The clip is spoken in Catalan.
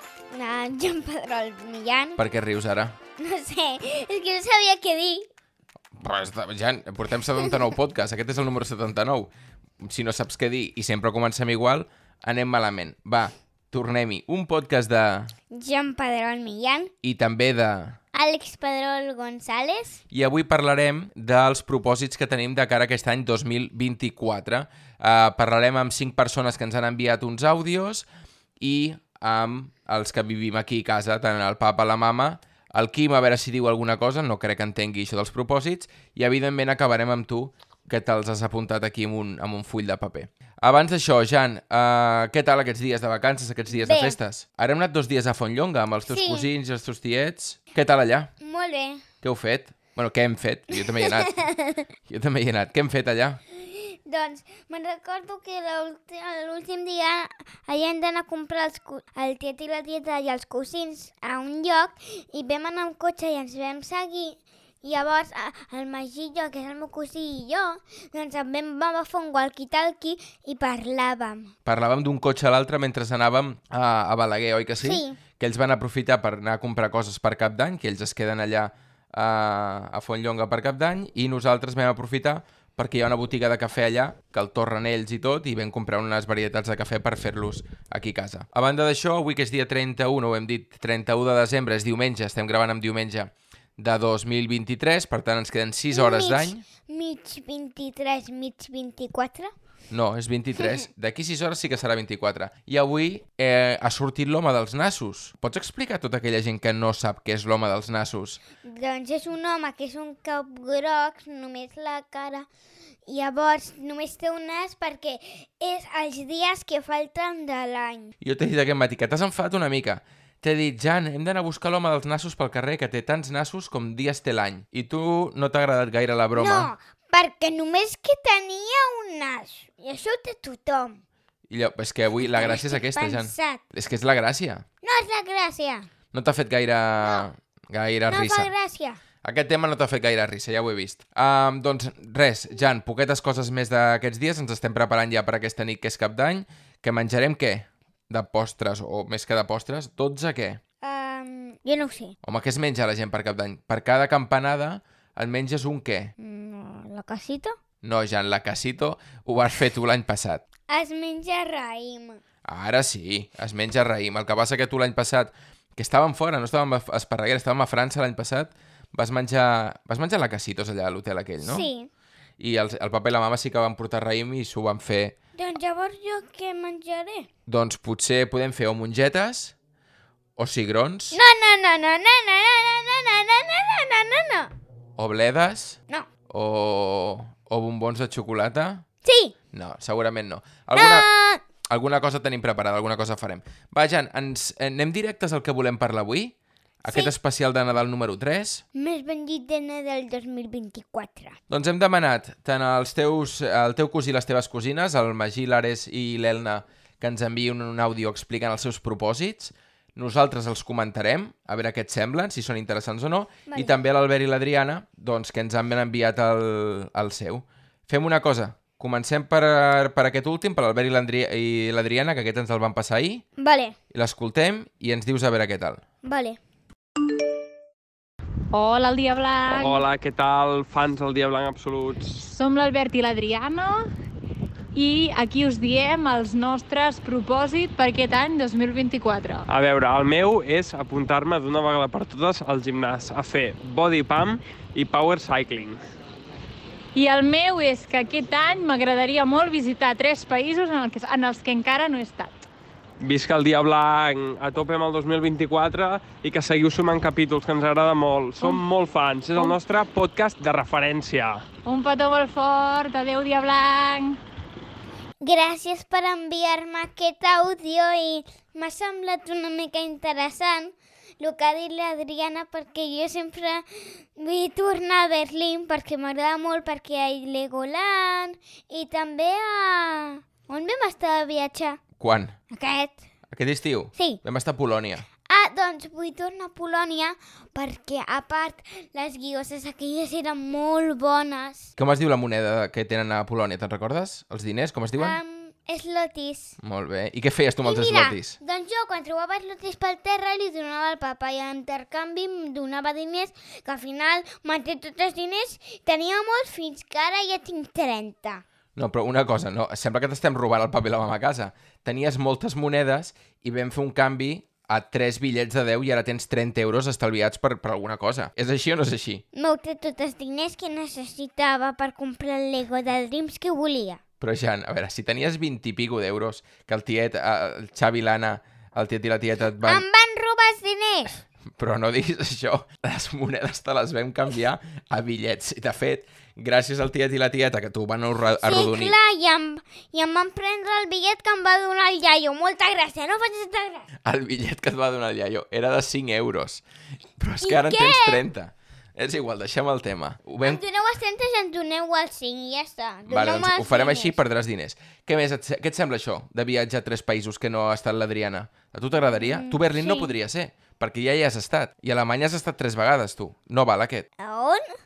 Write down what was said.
No, Joan Pedrol Millán. Per què rius ara? No sé, és que no sabia què dir. Però, està- Jan, portem 79 podcasts, aquest és el número 79. Si no saps què dir i sempre comencem igual, anem malament. Va, tornem-hi. Un podcast de... Joan Pedrol Millán, i també de... Àlex Pedrol González, I avui parlarem dels propòsits que tenim de cara a aquest any 2024. Uh, parlarem amb cinc persones que ens han enviat uns àudios i amb els que vivim aquí a casa, tant el papa, la mama, el Quim, a veure si diu alguna cosa, no crec que entengui això dels propòsits, i evidentment acabarem amb tu, que te'ls has apuntat aquí amb un, amb un full de paper. Abans d'això, Jan, uh, què tal aquests dies de vacances, aquests dies Bé. de festes? Ara hem anat dos dies a Fontlonga amb els teus Sí. cosins i els teus tiets. Què tal allà? molt bé. Què heu fet? Bueno, què hem fet? Jo també hi he anat. Jo també hi he anat. Què hem fet allà? Doncs me'n recordo que l'últi- l'últim dia allà hem d'anar a comprar els, cu- el tiet i la tieta i els cosins a un lloc i vam anar amb cotxe i ens vam seguir i llavors a- el Magí i jo, que és el meu cosí i jo, doncs em vam fer un walkie-talkie i parlàvem. Parlàvem d'un cotxe a l'altre mentre anàvem a, a Balaguer, oi que sí? Sí. Que ells van aprofitar per anar a comprar coses per cap d'any, que ells es queden allà a, a Fontlonga per cap d'any, i nosaltres vam aprofitar perquè hi ha una botiga de cafè allà, que el torren ells i tot, i vam comprar unes varietats de cafè per fer-los aquí a casa. A banda d'això, avui que és dia 31, ho hem dit, 31 de desembre, és diumenge, estem gravant amb diumenge de 2023, per tant ens queden 6 hores Mig- d'any. Mig 23, mig 24. No, és 23. D'aquí 6 hores sí que serà 24. I avui eh, ha sortit l'home dels nassos. Pots explicar a tota aquella gent que no sap què és l'home dels nassos? Doncs és un home que és un cap groc, només la cara. i Llavors, només té un nas perquè és els dies que falten de l'any. Jo t'he dit aquest matí que t'has enfadat una mica. T'he dit, Jan, hem d'anar a buscar l'home dels nassos pel carrer que té tants nassos com dies té l'any. I tu no t'ha agradat gaire la broma. No, perquè només que tenia un nas. I això ho té tothom. I llavors, és que avui la gràcia és aquesta, Jan. Pensat. És que és la gràcia. No és la gràcia. No t'ha fet gaire... gaire no risa. fa gràcia. Aquest tema no t'ha fet gaire risa, ja ho he vist. Um, doncs res, Jan, poquetes coses més d'aquests dies. Ens estem preparant ja per aquesta nit que és cap d'any. Que menjarem què? De postres, o més que de postres, 12 què? Um, jo no ho sé. Home, què es menja la gent per cap d'any? Per cada campanada et menges un què? Mm, la casita? No, Jan, la casito ho vas fer tu l'any passat. Es menja raïm. Ara sí, es menja raïm. El que passa que tu l'any passat, que estàvem fora, no estàvem a Esparreguera, estàvem a França l'any passat, vas menjar, vas menjar la casitos allà a l'hotel aquell, no? Sí. I el, el papa i la mama sí que van portar raïm i s'ho van fer. Doncs llavors jo què menjaré? Doncs potser podem fer o mongetes o cigrons, No, no, no, no, no, no, no, no, no, no, no, no, no, no, o bledes, no. o, o bombons de xocolata. Sí. No, segurament no. Alguna, Ah, alguna cosa tenim preparada, alguna cosa farem. Va, Jan, ens, eh, anem directes al que volem parlar avui? Aquest especial de Nadal número 3? més ben dit de del 2024. Doncs hem demanat tant als teus, al teu cosí i les teves cosines, el Magí, l'Ares i l'Elna, que ens enviïn un àudio explicant els seus propòsits. Nosaltres els comentarem, a veure què et semblen, si són interessants o no, Vale. i també l'Albert i l'Adriana, doncs, que ens han ben enviat el, el seu. Fem una cosa, comencem per, per aquest últim, per l'Albert i l'Andri- i l'Adriana, que aquest ens el van passar ahir, Vale, l'escoltem i ens dius a veure què tal. vale. Hola, el Dia Blanc! Hola, què tal, fans del Dia Blanc Absoluts? Som l'Albert i l'Adriana i aquí us diem els nostres propòsits per aquest any 2024. A veure, el meu és apuntar-me d'una vegada per totes al gimnàs a fer body pump i power cycling. I el meu és que aquest any m'agradaria molt visitar tres països en, el que, en els que encara no he estat. Visca el Dia Blanc, a tope amb el 2024 i que seguiu sumant capítols, que ens agrada molt. Som molt fans, és el nostre podcast de referència. Un petó molt fort, adeu Dia Blanc! Gràcies per enviar-me aquest àudio i m'ha semblat una mica interessant el que ha dit l'Adriana perquè jo sempre vull tornar a Berlín perquè m'agrada molt perquè hi ha Legoland i també a... On vam estar de viatge? Quan? Aquest? Aquest estiu? Sí. Vam estar a Polònia. Ah, doncs vull tornar a Polònia perquè, a part, les guioses aquelles eren molt bones. Com es diu la moneda que tenen a Polònia, te'n recordes? Els diners, com es diuen? Um, És lotis. Molt bé. I què feies tu amb els I mira, eslotis? doncs jo quan trobava eslotis pel terra li donava al papa i en intercanvi em donava diners que al final m'han tret tots els diners. Tenia molts fins que ara ja tinc 30. No, però una cosa, no, sembla que t'estem robant el paper de la mama a casa. Tenies moltes monedes i vam fer un canvi a 3 bitllets de 10 i ara tens 30 euros estalviats per, per alguna cosa. És així o no és així? M'heu tret tots els diners que necessitava per comprar el Lego del Dreams que volia. Però, Jan, a veure, si tenies 20 i pico d'euros que el tiet, eh, el Xavi, l'Anna, el tiet i la tieta et van... Em van robar els diners! Però no diguis això, les monedes te les vam canviar a bitllets. I, de fet, gràcies al tiet i la tieta que t'ho van arro- Sí, arrodonir. clar, i em, i em van prendre el bitllet que em va donar el iaio. Molta gràcia, no facis tanta gràcia. el bitllet que et va donar el iaio era de 5 euros. Però és I que ara en què? tens 30. És igual, deixem el tema. Ho, vam... Em doneu els 30 i em doneu els 5 i ja està. vale, Doneu-me doncs ho els farem diners. així, perdràs diners. Què més? Et, se- què et sembla això, de viatge a tres països que no ha estat l'Adriana? A tu t'agradaria? Mm, tu Berlín no sí. podria ser, perquè ja hi has estat. I a Alemanya has estat tres vegades, tu. No val aquest. A on?